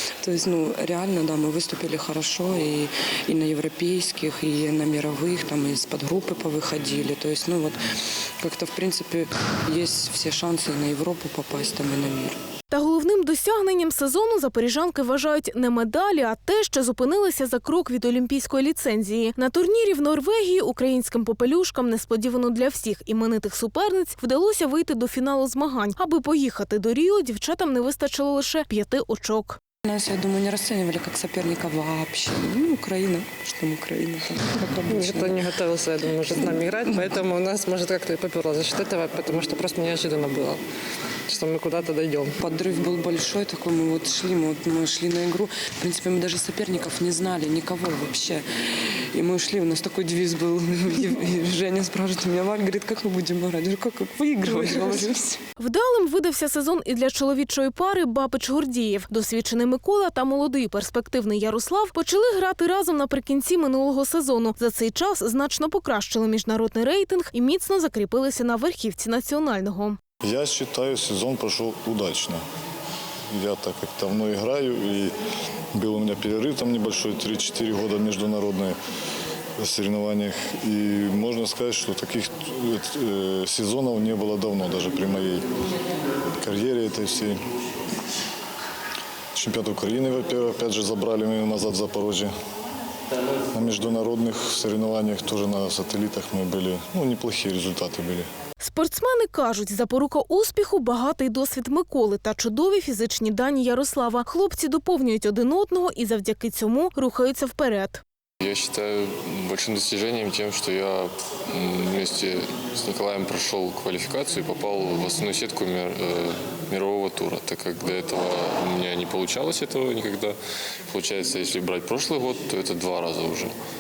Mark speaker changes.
Speaker 1: То есть, ну, реально, да, мы выступили хорошо и, и на европейских, и на мировых, там из подгруппы повыходили. То есть, ну, вот как-то, в принципе, есть все шансы на Европу попасть, там, и на мир.
Speaker 2: Головним досягненням сезону запоріжанки вважають не медалі, а те, що зупинилися за крок від олімпійської ліцензії. На турнірі в Норвегії українським попелюшкам несподівано для всіх іменитих суперниць вдалося вийти до фіналу змагань. Аби поїхати до Ріо, дівчатам не вистачило лише п'яти очок.
Speaker 1: Нас, я думаю, не расценивали как соперника вообще. Ну, Украина, что мы Украина. Там, ну,
Speaker 3: Никто не готовился, я думаю, уже с нами играть, поэтому у нас, может, как-то и поперло за счет этого, потому что просто неожиданно было, что мы куда-то дойдем.
Speaker 1: Подрыв был большой такой, мы вот шли, мы, вот, мы шли на игру. В принципе, мы даже соперников не знали, никого вообще. И мы ушли, у нас такой девиз был. И, и Женя спрашивает у меня, Валь, говорит, как мы будем играть? Как, как выигрывать?
Speaker 2: Вдалим выдався сезон и для чоловічої пари Бабич Гордієв. Досвідченим Микола та молодий перспективний Ярослав почали грати разом наприкінці минулого сезону. За цей час значно покращили міжнародний рейтинг і міцно закріпилися на верхівці національного.
Speaker 4: Я вважаю, сезон пройшов удачно. Я так як давно граю, і был у мене перерив там небольшой, 3-4 роки международные соревнованиях. И можно сказать, что таких э, сезонов не было давно, даже при моей карьере этой всей. Чемпионат України во-первых, опять же забрали ми назад в Запорожі На міжнародних соревнованиях, тоже на сателітах ми були. Ну, неплохі результати были.
Speaker 2: Спортсмени кажуть, запорука успіху багатий досвід Миколи та чудові фізичні дані Ярослава. Хлопці доповнюють один одного і завдяки цьому рухаються вперед.
Speaker 5: Я считаю большим достижением тем, что я вместе с Николаем прошел квалификацию и попал в основную сетку э, мирового тура, так как до этого у меня не получалось этого никогда. Получается, если брать прошлый год, то это два раза уже.